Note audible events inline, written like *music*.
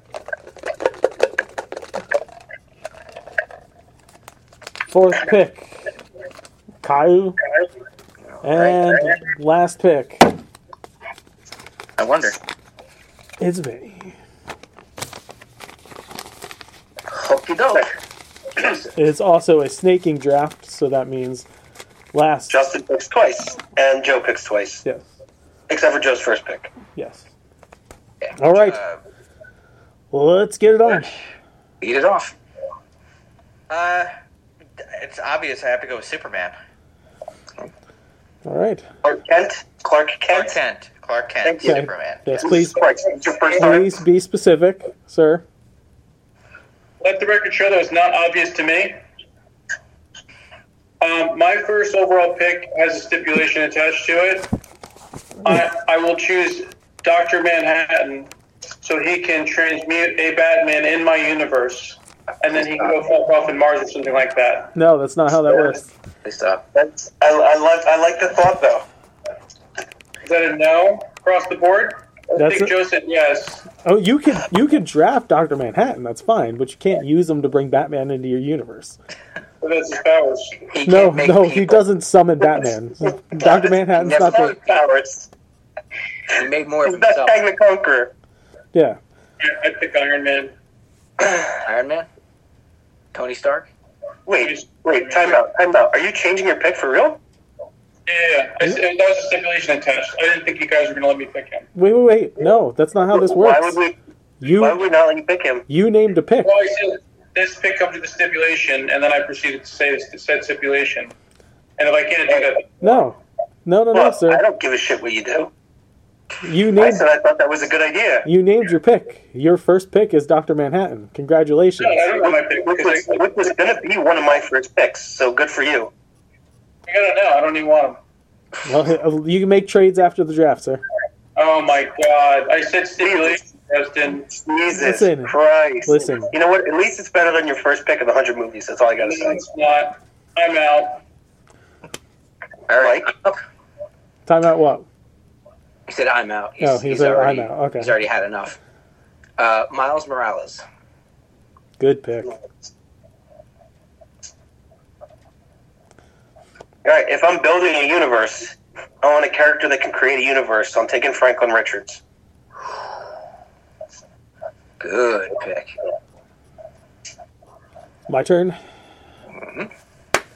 Fourth pick, Caillou. And last pick, I wonder. it's Vinny. Hokey doke. It's also a snaking draft, so that means last. Justin picks twice, and Joe picks twice, yes, except for Joe's first pick. yes. All right, Uh, let's get it on. beat it off. Uh, it's obvious I have to go with Superman. All right. Clark Kent. Clark Clark Kent. Kent. Clark Kent. Thank Okay. Superman. Yes, please, Clark Kent. Your first time. please be specific, sir. Let the record show that was not obvious to me. Um, my first overall pick has a stipulation attached to it. I, I will choose Dr. Manhattan so he can transmute a Batman in my universe. And then he can go fuck off in Mars or something like that. No, that's not how that works. Please stop. That's, I, I like I like the thought though. Is that a no across the board? I That's a- think Joe said yes. Oh, you could you could draft Doctor Manhattan. That's fine, but you can't use him to bring Batman into your universe. So that's his powers. He No, can't make no, he people- doesn't *laughs* summon Batman. Doctor Manhattan's Never not the mind. Powers. He made more of That's himself. Kang the Conqueror. yeah. I- I pick Iron Man. Iron Man? Tony Stark? Wait, wait, time out, time out. Are you changing your pick for real? Yeah, I, that was a stipulation attached. I didn't think you guys were going to let me pick him. Wait, wait, wait. No, that's not how this Why works. would we? Why would You we not let you pick him? you named a pick. Well, I said this pick up to the stipulation, and then I proceeded to say this said stipulation. And if I can't do that, No, no, no, no, Look, I sir. don't give a shit what you do. You I named said I thought that was a good idea. you named your pick. Your first pick is Doctor Manhattan. Congratulations. I don't know my pick. Which was, which was gonna be one of my first picks, so good for you. I gotta know. I don't even want him. uh, Well, you can make trades after the draft, sir. Oh my god! I said stipulation. Justin. Jesus Listen. Christ. Listen. You know what? At least it's better than your first pick of the 100 movies. That's all I got to say. It's not. I'm out. All right. Time out what? He said, "I'm out." Oh, he said, "I'm already, out." Okay. He's already had enough. Uh, Miles Morales. Good pick. All right. If I'm building a universe, I want a character that can create a universe. So I'm taking Franklin Richards. Good pick. My turn. Mm-hmm.